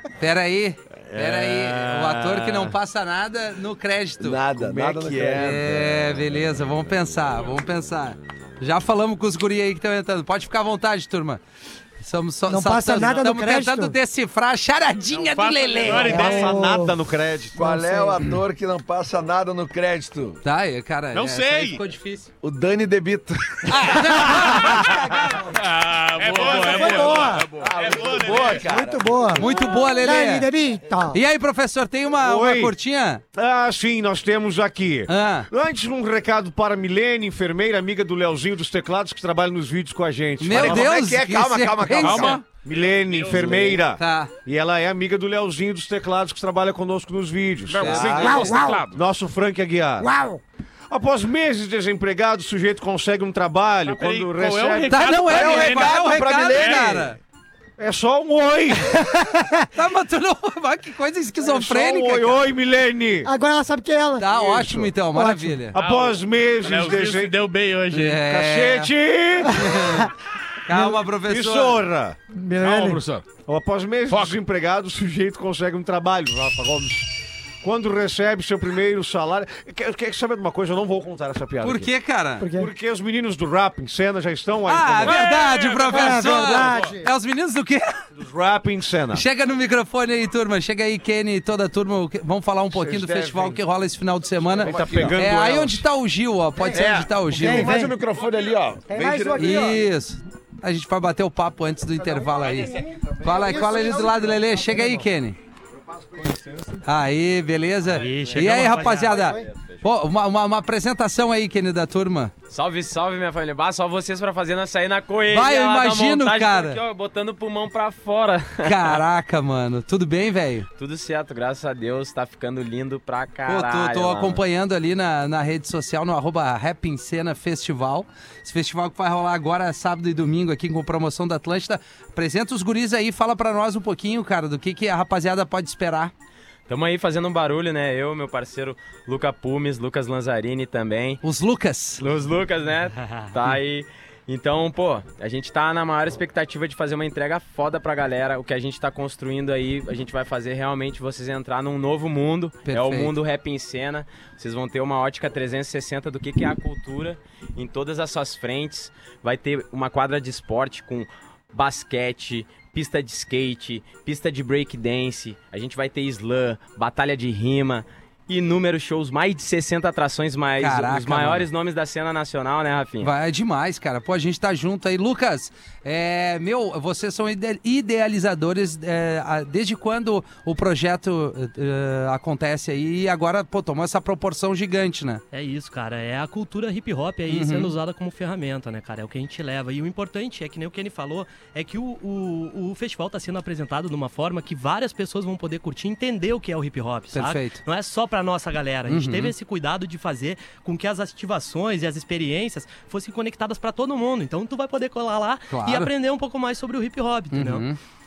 Pera aí. Pera aí. O ator que não passa nada no crédito. É. Nada, nada no crédito. É, beleza, vamos pensar, vamos pensar. Já falamos com os guri aí que estão entrando. Pode ficar à vontade, turma. Somos só, Não só- passa tam- nada no tamo crédito? tentando decifrar a charadinha do faço a Lelê. menor Não ideia. passa nada no crédito. Qual é o ator que não passa nada no crédito? Tá, eu- cara. Não essa sei. aí Ficou difícil. O Dani Debito. Ah, É boa, boa, é é boa. Boa, É boa, Lelê. Boa, cara. muito boa. Muito boa, Dá-lhe, Lelê. Debito. E aí, professor, tem uma, uma Oi. curtinha? Ah, sim, nós temos aqui. Ah. Antes, um recado para a Milene, enfermeira, amiga do Leozinho dos Teclados, que trabalha nos vídeos com a gente. Meu Fala, como é Deus, que é? Calma, calma, calma, sequência. calma. Milene, enfermeira. Tá. E ela é amiga do Leozinho dos Teclados, que trabalha conosco nos vídeos. Não, sim, Uau, esse uau. teclado. Nosso Frank Aguiar. Uau! Após meses desempregado, o sujeito consegue um trabalho. Ah, peraí, quando qual é o recebe. recado? Tá, não é, Qual é o Lelê, qual é o recado pra recado, Milene? cara? É só um oi! Tá, mas tu não... Mas Que coisa esquizofrênica, É só um oi, cara. oi, Milene! Agora ela sabe que é ela. Tá ótimo, então. Maravilha. Após meses Léozinho se desempregado. deu bem hoje. hein? É, Cacete! Calma, professor. E sorra! Calma, Milene. professor. Após meses desempregado, o sujeito consegue um trabalho, Rafa Gomes. Quando recebe seu primeiro salário. Quer, quer saber de uma coisa? Eu não vou contar essa piada. Por aqui. que, cara? Por quê? Porque os meninos do rap em cena já estão aí. Ah, é conosco. verdade, professor. É verdade. É os meninos do quê? Dos rap em cena. Chega no microfone aí, turma. Chega aí, Kenny e toda a turma. O que- Vamos falar um pouquinho do festival que rola esse final de semana. tá pegando É aí elas. onde tá o Gil, ó. Pode ser onde tá o Gil. Vem, Mais o vem. microfone ali, ó. Tem mais um aqui, ó. Isso. A gente vai bater o papo antes do intervalo aí. Cola, aí, cola ali do lado, Lelê. Chega aí, Kenny. Aí, beleza? E aí, rapaziada? Pô, uma, uma- uma apresentação aí, Kenny, da turma. Salve, salve, minha família. Bah, só vocês pra fazer nós sair na correria. Vai, eu lá da imagino, montagem, cara. Aqui, ó, botando o pulmão pra fora. Caraca, mano. Tudo bem, velho? Tudo certo, graças a Deus. Tá ficando lindo pra Pô, caralho. tô, tô mano. acompanhando ali na, na rede social, no arroba Rap em Cena Festival. Esse festival que vai rolar agora, sábado e domingo, aqui com promoção da Atlântida. Apresenta os guris aí, fala pra nós um pouquinho, cara, do que, que a rapaziada pode esperar. Tamo aí fazendo um barulho, né? Eu, meu parceiro Luca Pumes, Lucas Lanzarini também. Os Lucas. Os Lucas, né? Tá aí. Então, pô, a gente tá na maior expectativa de fazer uma entrega foda pra galera. O que a gente tá construindo aí, a gente vai fazer realmente vocês entrar num novo mundo. É o Perfeito. mundo rap em cena. Vocês vão ter uma ótica 360 do que, que é a cultura em todas as suas frentes. Vai ter uma quadra de esporte com basquete, pista de skate, pista de breakdance. A gente vai ter slam, batalha de rima. Inúmeros shows, mais de 60 atrações, mais Caraca, os maiores nomes da cena nacional, né, Rafinha? Vai é demais, cara. Pô, a gente tá junto aí. Lucas, é, meu, vocês são ide- idealizadores é, a- desde quando o projeto é, é, acontece aí e agora, pô, tomou essa proporção gigante, né? É isso, cara. É a cultura hip hop aí Uhum. sendo usada como ferramenta, né, cara? É o que a gente leva. E o importante é que nem o Kenny falou, é que o, o, o festival tá sendo apresentado de uma forma que várias pessoas vão poder curtir e entender o que é o hip hop, sabe? Perfeito. Não é só pra nossa galera. A gente Uhum. teve esse cuidado de fazer com que as ativações e as experiências fossem conectadas pra todo mundo. Então tu vai poder colar lá e Claro. aprender um pouco mais sobre o hip hop, entendeu? Uhum.